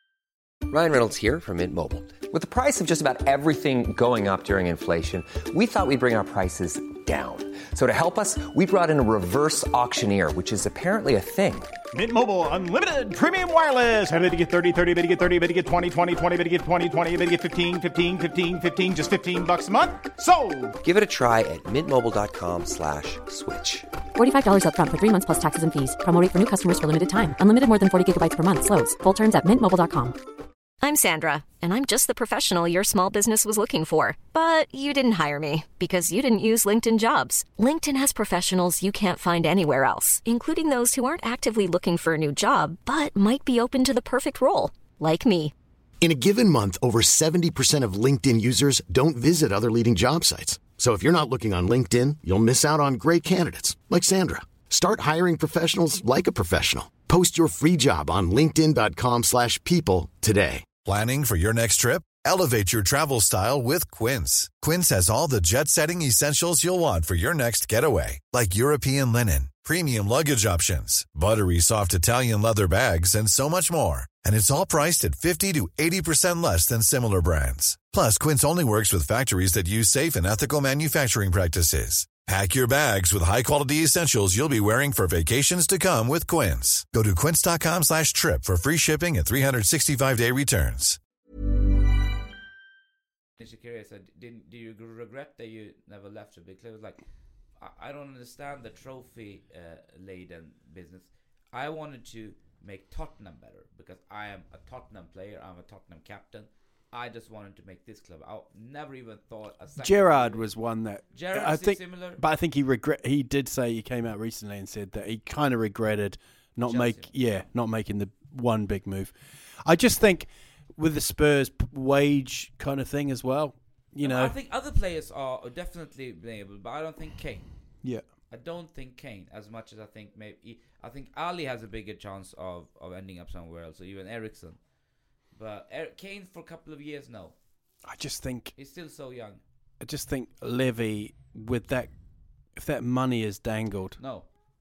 Ryan Reynolds here from Mint Mobile. With the price of just about everything going up during inflation, we thought we'd bring our prices down. So to help us, we brought in a reverse auctioneer, which is apparently a thing. Mint Mobile unlimited premium wireless. Ready to get 30, 30, bet you get 30, bet you get 20, 20, 20, bet you get 20, 20, bet you get 15, 15, 15, 15, just 15 bucks a month. So, Give it a try at mintmobile.com slash switch. $45 upfront for three months plus taxes and fees. Promo rate for new customers for limited time. Unlimited more than 40 gigabytes per month. Slows. Full terms at mintmobile.com. I'm Sandra, and I'm just the professional your small business was looking for. But you didn't hire me because you didn't use LinkedIn jobs. LinkedIn has professionals you can't find anywhere else, including those who aren't actively looking for a new job but might be open to the perfect role, like me. In a given month, over 70% of LinkedIn users don't visit other leading job sites. So if you're not looking on LinkedIn, you'll miss out on great candidates like Sandra. Start hiring professionals like a professional. Post your free job on linkedin.com/people slash people today. Planning for your next trip? Elevate your travel style with Quince. Quince has all the jet setting essentials you'll want for your next getaway, like European linen, premium luggage options, buttery soft Italian leather bags, and so much more. And it's all priced at 50 to 80% less than similar brands. Plus, Quince only works with factories that use safe and ethical manufacturing practices. Pack your bags with high-quality essentials you'll be wearing for vacations to come with Quince. Go to quince.com slash trip for free shipping and 365-day returns. Shakira said, uh, "Didn't do you gr- regret that you never left to be clear?" It was like, I, I don't understand the trophy uh, laden business. I wanted to make Tottenham better because I am a Tottenham player. I'm a Tottenham captain. I just wanted to make this club. I never even thought a second. Gerard was one that Gerrard's I think, similar. but I think he regret. He did say he came out recently and said that he kind of regretted not Chelsea. make yeah not making the one big move. I just think with the Spurs p- wage kind of thing as well. You know, I think other players are definitely being able, but I don't think Kane. yeah, I don't think Kane as much as I think maybe I think Ali has a bigger chance of, of ending up somewhere else, or even Ericsson. But er- Kane for a couple of years, no, I just think he's still so young. I just think Levy with that if that money is dangled, No,